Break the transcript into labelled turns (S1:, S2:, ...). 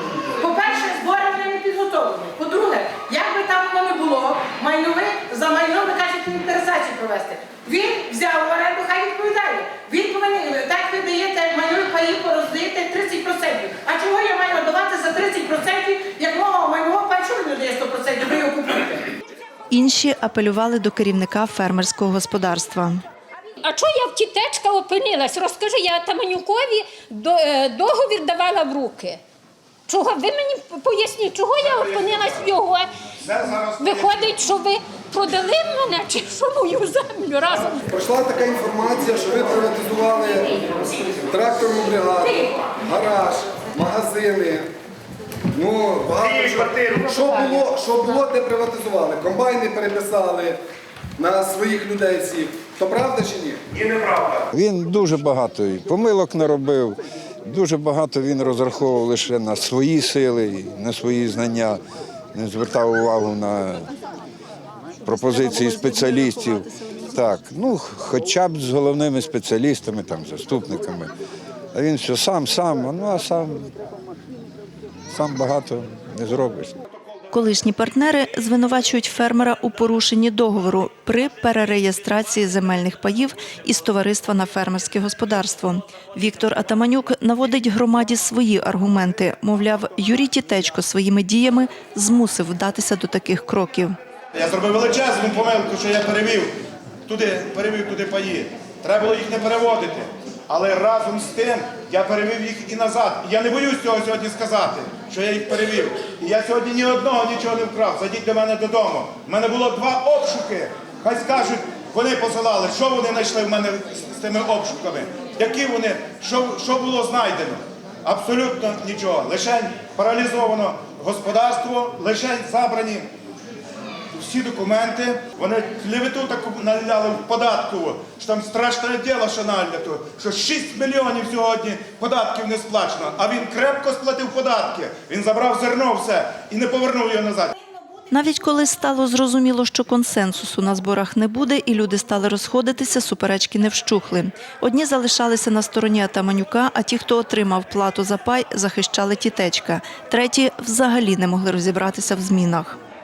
S1: По-перше, збори вони не підготовлені. По-друге, як би там воно не було, майнове, за майно ви кажете інтересацію провести. Він взяв оренду, хай відповідає. Він повинен, так ви даєте майнові паї пороздаєте 30%. А чого я маю давати за 30%, як мого майнового паю, що ви не дає 100%, ви його купуєте?
S2: Інші апелювали до керівника фермерського господарства.
S3: А чого я в тітечка опинилась? Розкажи, я Таманюкові е, договір давала в руки. Чого? Ви мені поясніть, чого я опинилась в його? Виходить, що ви продали мене чи що мою землю разом?
S4: Пройшла така інформація, що ви приватизували тракторну бригаду, гараж, магазини. Ну, багато що. Що було, що було, де приватизували? Комбайни переписали на своїх людей всіх. То правда чи ні?
S5: І неправда.
S6: Він дуже багато і помилок наробив, дуже багато він розраховував лише на свої сили, на свої знання, не звертав увагу на пропозиції спеціалістів. Так, ну хоча б з головними спеціалістами, там, заступниками. А він все сам, сам, ну а сам, сам багато не зробиш.
S2: Колишні партнери звинувачують фермера у порушенні договору при перереєстрації земельних паїв із товариства на фермерське господарство. Віктор Атаманюк наводить громаді свої аргументи. Мовляв, Юрій Тітечко своїми діями змусив вдатися до таких кроків.
S5: Я зробив величезну помилку, що я перевів туди, перевів туди паї. Треба було їх не переводити. Але разом з тим я перевів їх і назад. Я не боюсь цього сьогодні сказати, що я їх перевів. І я сьогодні ні одного нічого не вкрав. Зайдіть до мене додому. У мене було два обшуки. Хай скажуть, вони посилали, що вони знайшли в мене з- тими обшуками. Які вони, що, що було знайдено? Абсолютно нічого. Лишень паралізовано господарство, лишень забрані всі документи, вони клевету таку наляли в податкову, що там страшне діло, що налято, що 6 мільйонів сьогодні податків не сплачено, а він крепко сплатив податки. Він забрав зерно все і не повернув його назад.
S2: Навіть коли стало зрозуміло, що консенсусу на зборах не буде, і люди стали розходитися, суперечки не вщухли. Одні залишалися на стороні Атаманюка, а ті, хто отримав плату за пай, захищали тітечка. Треті взагалі не могли розібратися в змінах.